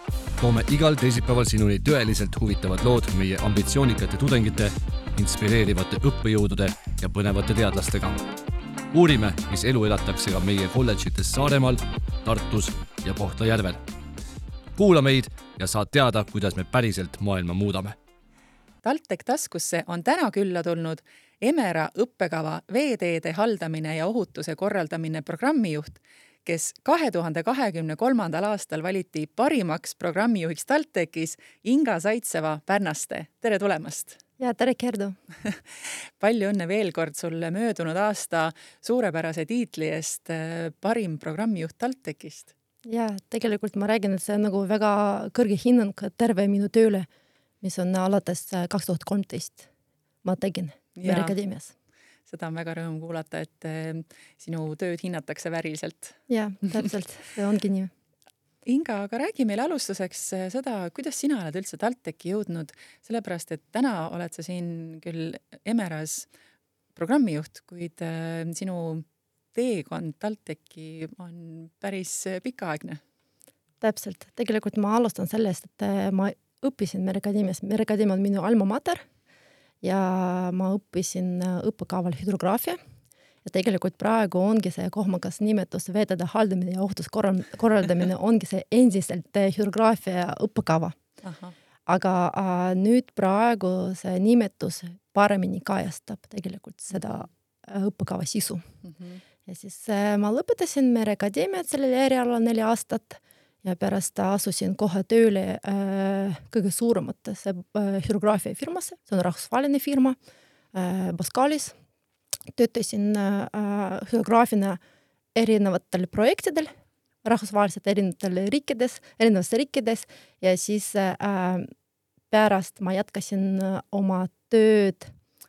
toome igal teisipäeval sinuni tõeliselt huvitavad lood meie ambitsioonikate tudengite, inspireerivate õppejõudude ja põnevate teadlastega. uurime, mis elu elatakse ka meie kolledžites Saaremaal, Tartus ja Kohtla-Järvel. kuula meid ja saad teada, kuidas me päriselt maailma muudame. TalTech taskusse on täna külla tulnud Emera õppekava veeteede haldamine ja ohutuse korraldamine programmijuht kes kahe tuhande kahekümne kolmandal aastal valiti parimaks programmijuhiks TalTechis, Inga Saitseva Pärnaste. tere tulemast! ja tere, Kerdu palju õnne veel kord sulle möödunud aasta suurepärase tiitli eest äh, parim programmijuht TalTechist. ja tegelikult ma räägin, et see on nagu väga kõrge hinnang terve minu tööle, mis on alates äh, kaks tuhat kolmteist ma tegin Mere Akadeemias seda on väga rõõm kuulata, et eh, sinu tööd hinnatakse vääriliselt. jah, täpselt, see ongi nii. Inga, aga räägi meile alustuseks eh, seda, kuidas sina oled üldse TalTechi jõudnud, sellepärast et täna oled sa siin küll Emeras programmijuht, kuid eh, sinu teekond TalTechi on päris pikaaegne. täpselt, tegelikult ma alustan sellest, et ma õppisin Mere Akadeemias, Mere Akadeemia on minu alma mater ja ma õppisin äh, õppekaval hüdrograafia ja tegelikult praegu ongi see kohmakas nimetus veeteede haldamine ja ohutuskorraldamine ongi see endiselt äh, hüdrograafia õppekava. aga äh, nüüd praegu see nimetus paremini kajastab tegelikult seda äh, õppekava sisu mm. -hmm. ja siis äh, ma lõpetasin Mere Akadeemiat sellel erialal neli aastat ja pärast asusin kohe tööle äh, kõige suurematesse äh, hüdrograafiafirmasse, see on rahvusvaheline firma äh, Baskalis. töötasin äh, hüdrograafina erinevatel projektidel, rahvusvaheliselt erinevatel riikides, erinevates riikides. Ja siis äh, pärast ma jätkasin äh, oma tööd